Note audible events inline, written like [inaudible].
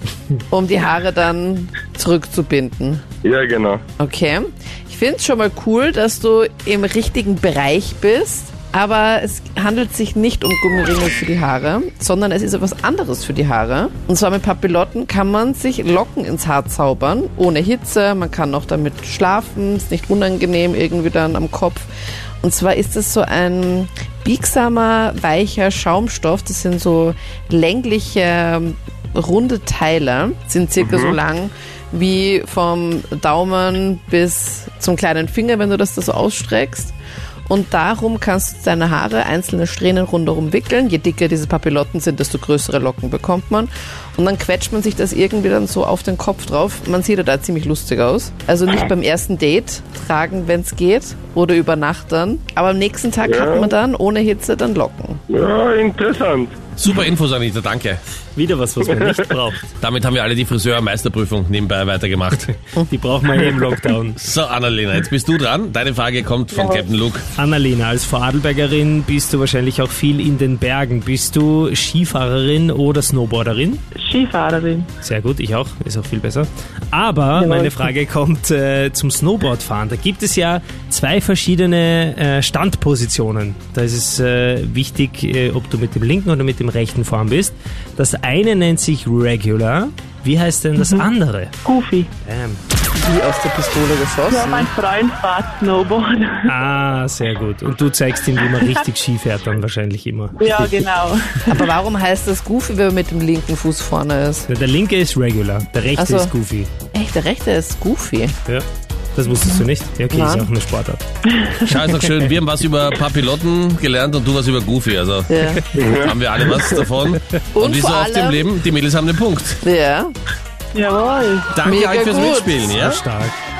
um die Haare dann zurückzubinden. Ja, genau. Okay. Ich finde es schon mal cool, dass du im richtigen Bereich bist, aber es handelt sich nicht um Gummiringe für die Haare, sondern es ist etwas anderes für die Haare. Und zwar mit Papillotten kann man sich Locken ins Haar zaubern, ohne Hitze. Man kann auch damit schlafen, ist nicht unangenehm irgendwie dann am Kopf. Und zwar ist es so ein biegsamer, weicher Schaumstoff. Das sind so längliche, runde Teile, sind circa so lang wie vom Daumen bis zum kleinen Finger, wenn du das da so ausstreckst. Und darum kannst du deine Haare einzelne Strähnen rundherum wickeln. Je dicker diese Papillotten sind, desto größere Locken bekommt man. Und dann quetscht man sich das irgendwie dann so auf den Kopf drauf. Man sieht ja da ziemlich lustig aus. Also nicht beim ersten Date tragen, wenn es geht, oder über Nacht dann. Aber am nächsten Tag Ja. hat man dann ohne Hitze dann Locken. Ja, interessant. Super Infos, Anita, danke. Wieder was, was man nicht braucht. Damit haben wir alle die Friseurmeisterprüfung nebenbei weitergemacht. Die braucht man hier im Lockdown. So, Annalena, jetzt bist du dran. Deine Frage kommt von Captain Luke. Annalena, als Vorarlbergerin bist du wahrscheinlich auch viel in den Bergen. Bist du Skifahrerin oder Snowboarderin? Skifahrerin. Sehr gut, ich auch, ist auch viel besser. Aber meine Frage kommt äh, zum Snowboardfahren. Da gibt es ja zwei verschiedene äh, Standpositionen. Da ist es äh, wichtig, äh, ob du mit dem linken oder mit dem rechten Fahren bist. Das eine nennt sich Regular. Wie heißt denn das andere? Ähm. Goofy. Bam. Wie aus der Pistole Ja, geschossen. mein Freund fährt Snowboard. [laughs] Ah, sehr gut. Und du zeigst ihm, wie man richtig Ski fährt, dann wahrscheinlich immer. Ja, genau. Aber warum heißt das Goofy, wenn man mit dem linken Fuß vorne ist? Na, Der linke ist Regular, der rechte Ach so. ist Goofy. Echt, der rechte ist Goofy. Ja. Das wusstest du nicht? Ja, okay, ist Nein. auch eine Sportart. Schau, ist doch schön. Wir haben was über Papillotten gelernt und du was über Goofy. Also Ja. haben wir alle was davon. Und, wie so vor oft im allem- Leben, die Mädels haben den Punkt. ja. Jawohl. Danke Mega euch fürs gut. Mitspielen. Ja? Stark.